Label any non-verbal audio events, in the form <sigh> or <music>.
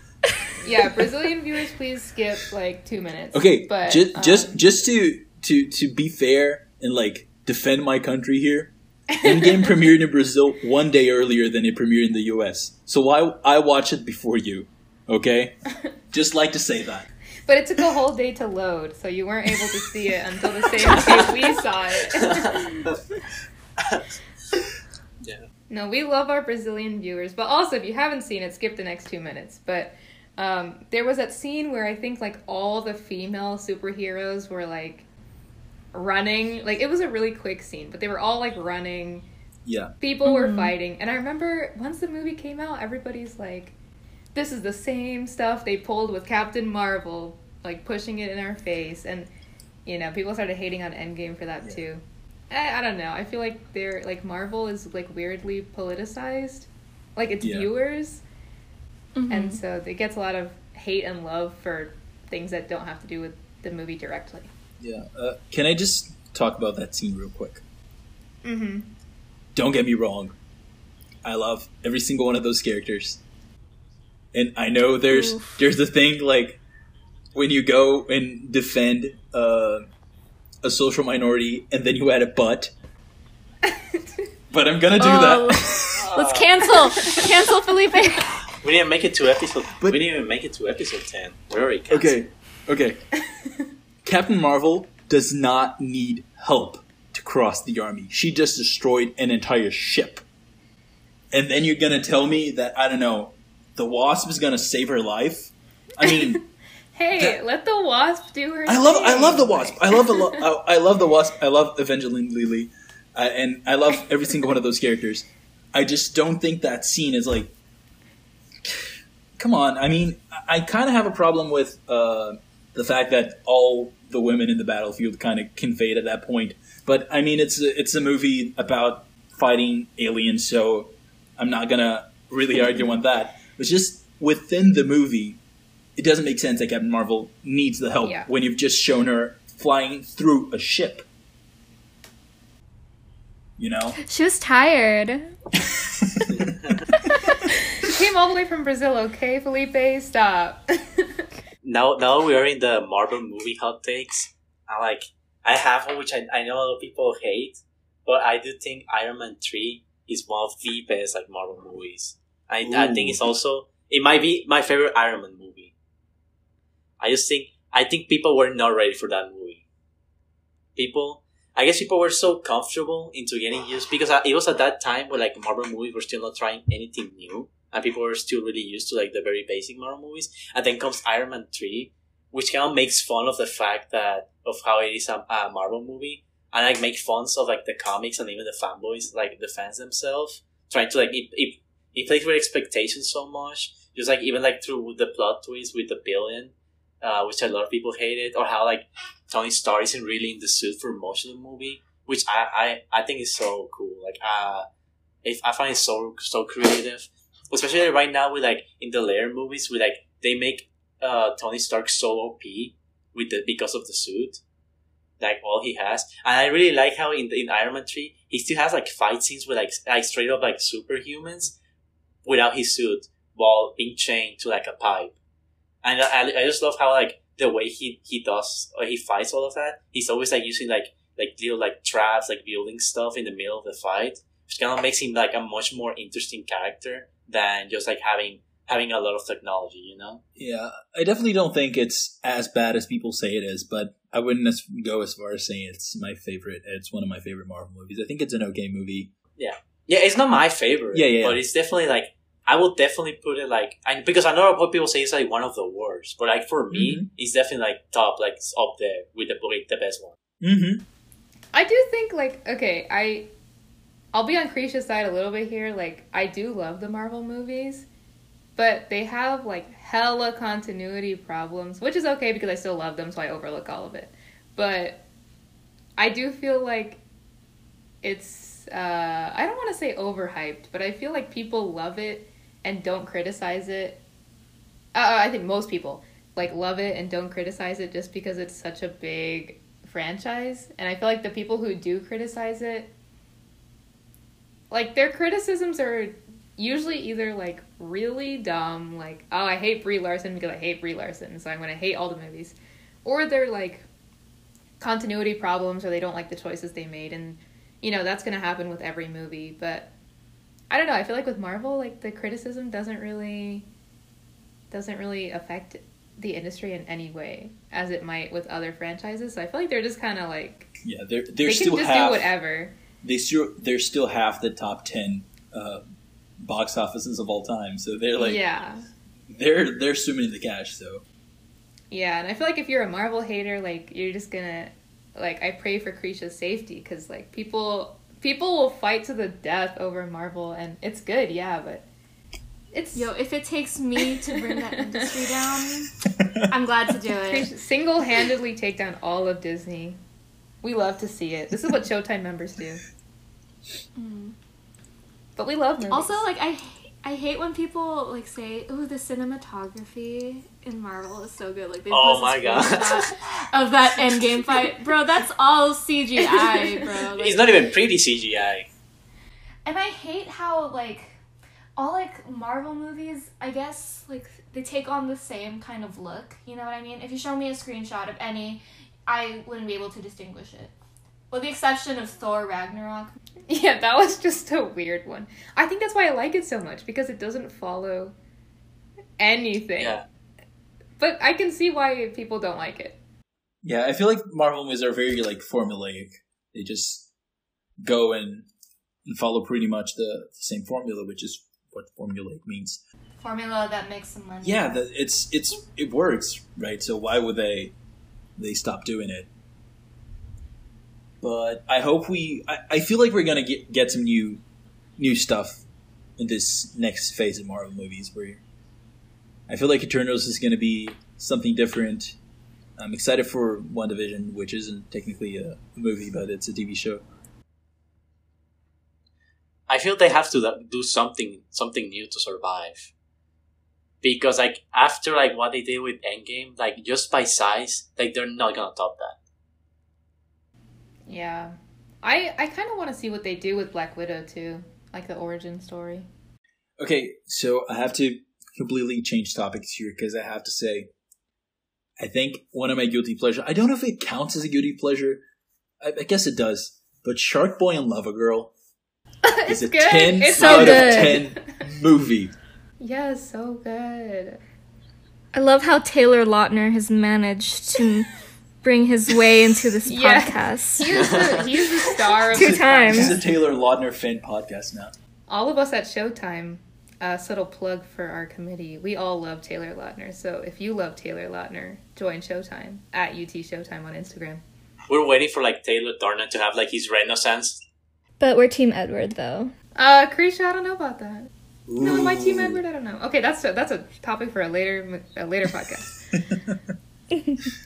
Yeah, Brazilian viewers, please skip like two minutes. Okay, but just um, just just to to to be fair and like defend my country here. Endgame premiered in Brazil one day earlier than it premiered in the US. So I I watch it before you. Okay? Just like to say that. But it took a whole day to load, so you weren't able to see it until the same day we saw it. <laughs> yeah. no, we love our Brazilian viewers, but also if you haven't seen it, skip the next two minutes. But um, there was that scene where I think like all the female superheroes were like running. Like it was a really quick scene, but they were all like running. Yeah. People were Mhm. fighting, and I remember once the movie came out, everybody's like, "This is the same stuff they pulled with Captain Marvel, like pushing it in our face." And you know, people started hating on Endgame for that Yeah. too. I, I don't know. I feel like they're like Marvel is like weirdly politicized, like its Yeah. viewers, Mhm. and so it gets a lot of hate and love for things that don't have to do with the movie directly. Yeah. Uh, can I just talk about that scene real quick? Mm-hmm. Don't get me wrong. I love every single one of those characters. And I know there's Oof. there's the thing like when you go and defend uh, a social minority and then you add a but. <laughs> But I'm gonna do Oh, that. <laughs> Let's cancel. cancel Felipe. We didn't make it to episode. But- we didn't even make it to episode ten. We're already canceled. okay. Okay. <laughs> Captain Marvel does not need help to cross the army. She just destroyed an entire ship. And then you're gonna tell me that I don't know, the Wasp is gonna save her life? I mean, Hey, That- let the wasp do her. I love I love the Wasp. I love the lo- I, I love the Wasp. I love Evangeline Lilly, uh, and I love every single one of those characters. I just don't think that scene is like. Come on, I mean, I, I kind of have a problem with uh, the fact that all the women in the battlefield kind of conveyed at that point. But I mean, it's a, it's a movie about fighting aliens, so I'm not gonna really argue on that. It's just within the movie, it doesn't make sense that Captain Marvel needs the help Yeah. when you've just shown her flying through a ship. You know? <laughs> She was tired. <laughs> She came all the way from Brazil, okay, Felipe? Stop. <laughs> now now we are in the Marvel movie hot takes. I like I have one which I, I know a lot of people hate, but I do think Iron Man three is one of the best like Marvel movies. I I think it's also it might be my favorite Iron Man movie. I just think I think people were not ready for that movie. People, I guess people were so comfortable into getting used because uh, it was at that time where like Marvel movies were still not trying anything new, and people were still really used to like the very basic Marvel movies. And then comes Iron Man three, which kind of makes fun of the fact that of how it is a, a Marvel movie, and like make fun of like the comics and even the fanboys, like the fans themselves, trying to like it it, it plays with expectations so much. Just like even like through the plot twist with the billion, uh, which a lot of people hated, or how like Tony Stark isn't really in the suit for most of the movie, which I I, I think is so cool. Like uh, if I find it so so creative, especially right now with like in the layer movies, with like they make uh Tony Stark so OP with the because of the suit, like all he has, and I really like how in the, in Iron Man three he still has like fight scenes with like like straight up like superhumans without his suit while being chained to like a pipe and I, I just love how like the way he he does or he fights all of that. He's always like using like like little like traps, like building stuff in the middle of the fight, which kind of makes him like a much more interesting character than just like having having a lot of technology. You know? Yeah, I definitely don't think it's as bad as people say it is, but I wouldn't as- go as far as saying it's my favorite. It's one of my favorite Marvel movies. I think it's an okay movie. Yeah, yeah, it's not my favorite. Yeah, yeah. But it's definitely like I will definitely put it like I, because I know what people say it's like one of the worst, but like for me, Mhm. it's definitely like top, like it's up there with the with the best one. Mm-hmm. I do think like okay, I I'll be on Krisha's side a little bit here. Like I do love the Marvel movies, but they have like hella continuity problems, which is okay because I still love them, so I overlook all of it. But I do feel like it's uh I don't want to say overhyped, but I feel like people love it and don't criticize it. Uh, I think most people like love it and don't criticize it just because it's such a big franchise. And i feel like the people who do criticize it like their criticisms are usually either like really dumb like oh i hate brie larson because i hate brie larson so i'm gonna hate all the movies. Or they're like continuity problems or they don't like the choices they made. And you know that's gonna happen with every movie. But i don't know i feel like with marvel like the criticism doesn't really doesn't really affect the industry in any way as it might with other franchises. So I feel like they're just kind of like Yeah, they're they're they still half. do whatever. They still they're still half the top ten uh, box offices of all time. So they're like yeah, they're they're swimming in the cash. So yeah, and I feel like if you're a Marvel hater, like you're just gonna like I pray for Krisha's safety because like people people will fight to the death over Marvel and it's good, yeah, but it's Yo, if it takes me to bring that industry <laughs> down, I'm glad to do it. single handedly take down all of Disney. We love to see it. This is what Showtime members do. Mm. But we love movies. Also, like I, I hate when people like say, "Oh, the cinematography in Marvel is so good." Like they Oh post a my God. screenshot of that Endgame fight, bro. That's all CGI, bro. <laughs> Like, it's not even pretty CGI. And I hate how like all like Marvel movies, I guess like they take on the same kind of look. You know what I mean? If you show me a screenshot of any, I wouldn't be able to distinguish it. With the exception of Thor Ragnarok. Yeah, that was just a weird one. I think that's why I like it so much because it doesn't follow anything. Yeah. But I can see why people don't like it. yeah, I feel like Marvel movies are very like formulaic. They just go and, and follow pretty much the, the same formula, which is what formulaic means. Formula that makes some money. Yeah, the, it's it's it works, right? So why would they they stop doing it? But I hope we. I, I feel like we're gonna get get some new new stuff in this next phase of Marvel movies. Where I feel like Eternals is gonna be something different. I'm excited for WandaVision, which isn't technically a movie, but it's a TV show. I feel they have to do something something new to survive. Because like after like what they did with Endgame, like just by size, like they're not gonna top that. Yeah. I I kind of want to see what they do with Black Widow too, like the origin story. Okay, so I have to completely change topics here because I have to say, I think one of my guilty pleasure. I don't know if it counts as a guilty pleasure. I, I guess it does. But Shark Boy and Lava Girl <laughs> is a good. ten It's so out good. of ten <laughs> movie. Yeah, so good. I love how Taylor Lautner has managed to bring his way into this <laughs> Yeah. podcast. He's is the, he is the <laughs> star of Two this times. This is a Taylor Lautner fan podcast now. All of us at Showtime, uh, subtle plug for our committee. We all love Taylor Lautner. So if you love Taylor Lautner, join Showtime at UT Showtime on Instagram. We're waiting for like Taylor Dornan to have like his renaissance. But we're Team Edward, though. Uh, Krisha, I don't know about that. No, in my team Edward, I don't know. Okay, that's a, that's a topic for a later a later podcast.